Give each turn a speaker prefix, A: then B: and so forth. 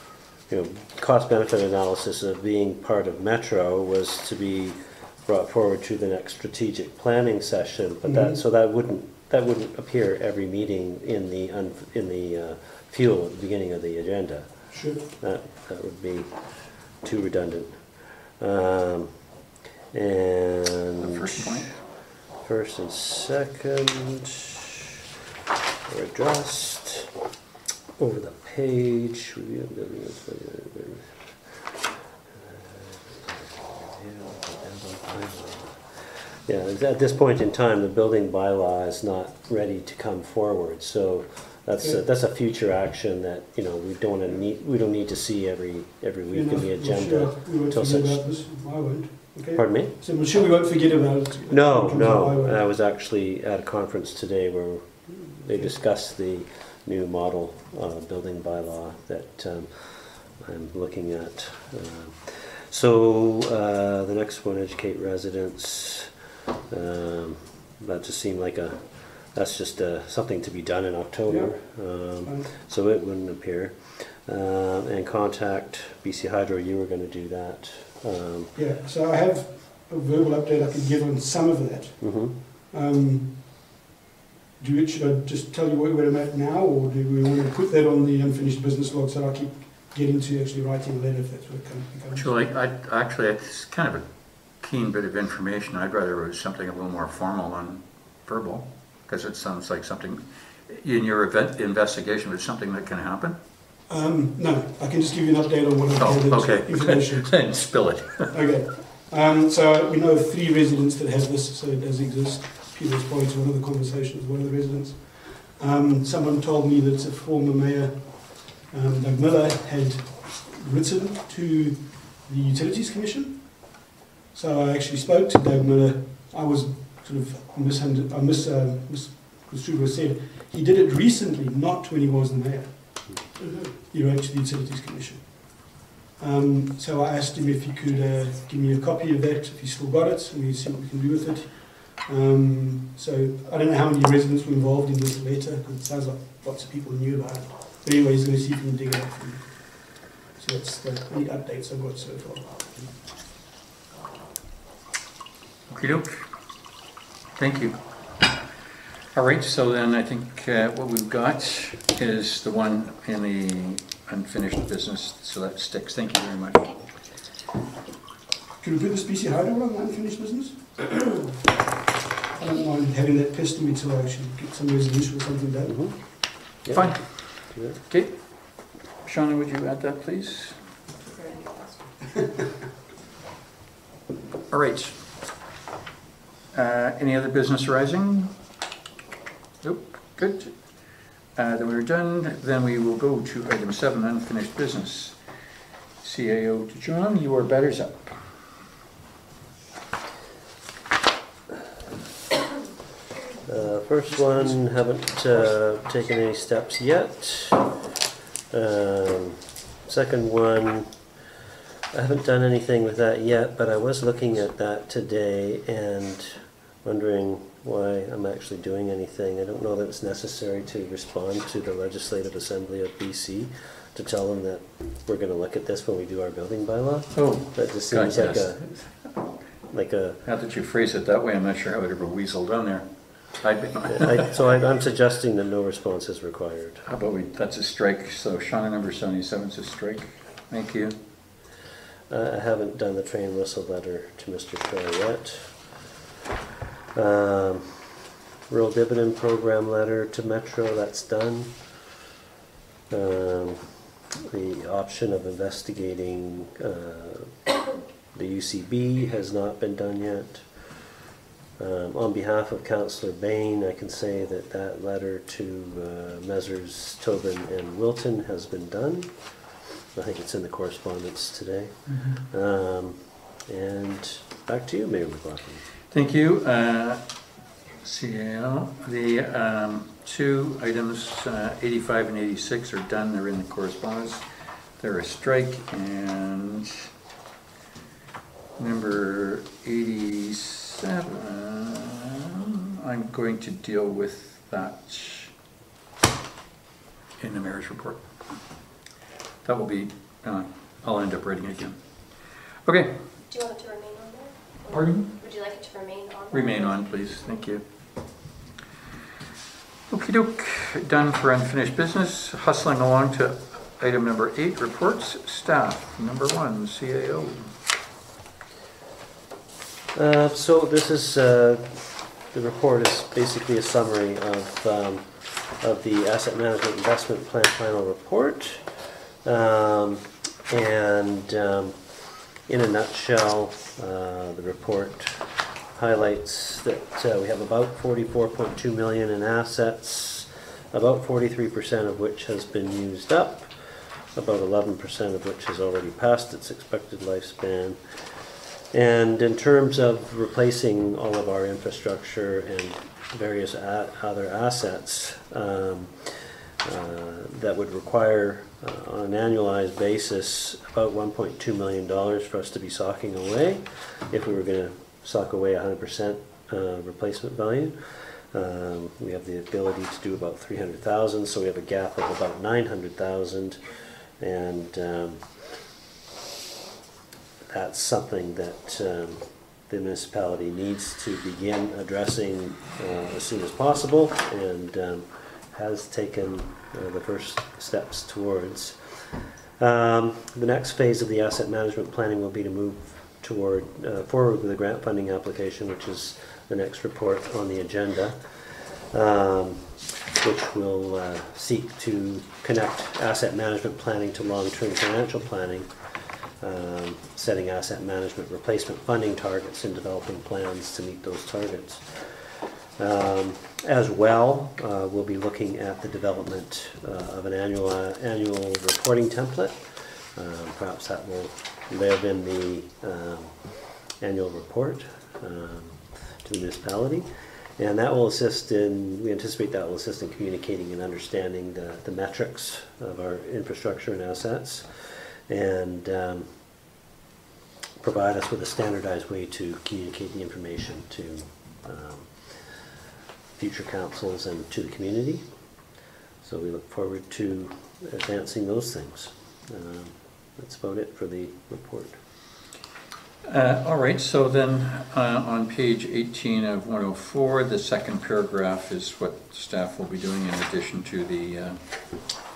A: you know, cost benefit analysis of being part of Metro was to be brought forward to the next strategic planning session, but that,
B: Mhm.
A: so that wouldn't, that wouldn't appear every meeting in the, un- in the, uh, fuel at the beginning of the agenda.
B: Should.
A: That, that would be too redundant. Um, and.
C: The first point.
A: First and second are addressed. Over the page. review of building inspector- Yeah, at this point in time, the building bylaw is not ready to come forward, so that's, a- that's a future action that, you know, we don't wanna need, we don't need to see every, every week in the agenda.
B: sure
A: till such-
B: about this. I won't. Okay.
A: Pardon me?
B: So we're sure we won't forget about it.
A: No,
B: comes up, I
A: no, and I was actually at a conference today where they discussed the new model uh, building bylaw that um, I'm looking at. Um, So, uh, the next one, educate residents, um, that just seemed like a, that's just uh, something to be done in October. Um, So it wouldn't appear. Um, And contact BC Hydro, you were gonna do that. Um,
B: Yeah, so I have a verbal update I can give on some of that.
A: mhm.
B: Um, do it, should I just tell you where where I'm at now, or do we want to put that on the unfinished business log so I keep getting to actually writing a letter if that's what it comes- becomes?
C: Actually, I, actually, it's kind of a keen bit of information. I'd rather it was something a little more formal than verbal. Because it sounds like something, in your event, investigation, it's something that can happen?
B: Um, no, I can just give you an update on what I've
C: Oh, okay.
B: information.
C: Then spill it.
B: Okay, um, so we know of three residents that have this, so it does exist. Peter's probably to one of the conversations, with one of the residents. Um, someone told me that a former mayor, um, Doug Miller, had written to the Utilities Commission. So I actually spoke to Doug Miller. I was sort of mishund- I mis, uh, misconstrued what I said. He did it recently, not when he was the mayor. He wrote to the Utilities Commission. Um, so I asked him if he could uh, give me a copy of that, if he still got it, and we see what we can do with it. Um, so I don't know how many residents were involved in this letter. It sounds like lots of people knew about it. But anyway, he's going to see if he can dig it up for me. So that's the only updates I've got so far.
C: Okay, doke. Thank you. All right, so then I think uh, what we've got is the one in the unfinished business, so that sticks. Thank you very much.
B: Could we put the BC Hydro on the unfinished business? I don't mind having that pest me till I actually get some resolution or something done.
A: Mhm. Yeah.
C: Fine.
A: Yeah.
C: Okay. Shauna, would you add that, please? All right. Uh, Any other business arising? Nope, good. Uh, Then we're done, then we will go to item seven, unfinished business. CAO to John, your batter's up.
A: Uh, First one, haven't uh, taken any steps yet. Um, Second one, I haven't done anything with that yet, but I was looking at that today and wondering why I'm actually doing anything. I don't know that it's necessary to respond to the Legislative Assembly of BC to tell them that we're gonna look at this when we do our building bylaw.
C: Oh,
A: That just
C: God,
A: seems like
C: yes.
A: a, like a
C: Now that you phrase it that way, I'm not sure I would ever weasel down there. I'd be-
A: I- So I- I'm suggesting that no response is required.
C: How about we, that's a strike, so Shauna number seventy-seven is a strike. Thank you.
A: Uh, I haven't done the train whistle letter to Mr. Shaw yet. Um, Rural dividend program letter to Metro, that's done. Um, The option of investigating uh, the UCB has not been done yet. Um, On behalf of Councillor Bain, I can say that that letter to uh, Measures Tobin and Wilton has been done. I think it's in the correspondence today. Um, And back to you, Mayor McLaughlin.
C: Thank you. Uh, CAO, the um, two items, uh, 85 and 86 are done, they're in the correspondence. They're a strike, and number 87, I'm going to deal with that in the mayor's report. That will be, uh, I'll end up writing it again. Okay,
D: Do you want it to remain
C: Pardon?
D: Would you like it to remain on?
C: Remain on, please, thank you. okey doke, done for unfinished business. Hustling along to item number eight, reports, staff. Number one, CAO.
A: Uh, So this is, uh, the report is basically a summary of, um, of the asset management investment plan final report. Um, And um, in a nutshell, uh, the report highlights that uh, we have about 44.2 million in assets, about 43% of which has been used up, about 11% of which has already passed its expected lifespan. And in terms of replacing all of our infrastructure and various other assets um, uh, that would require, uh, on an annualized basis, about $1.2 million for us to be socking away if we were going to sock away 100% uh, replacement value. Um, We have the ability to do about 300,000, so we have a gap of about 900,000. And um, that's something that um, the municipality needs to begin addressing uh, as soon as possible and um, has taken uh, the first steps towards. Um, The next phase of the asset management planning will be to move toward, uh, forward with the grant funding application, which is the next report on the agenda. um, which will uh, seek to connect asset management planning to long-term financial planning, um, setting asset management replacement funding targets and developing plans to meet those targets. Um, As well, uh, we'll be looking at the development uh, of an annual, annual reporting template. Um, Perhaps that will live in the um, annual report um, to the municipality. And that will assist in, we anticipate that will assist in communicating and understanding the, the metrics of our infrastructure and assets. And um, provide us with a standardized way to communicate the information to um, future councils and to the community. So we look forward to advancing those things. Um, That's about it for the report.
C: Uh, All right, so then, uh, on page 18 of 104, the second paragraph is what staff will be doing in addition to the, uh,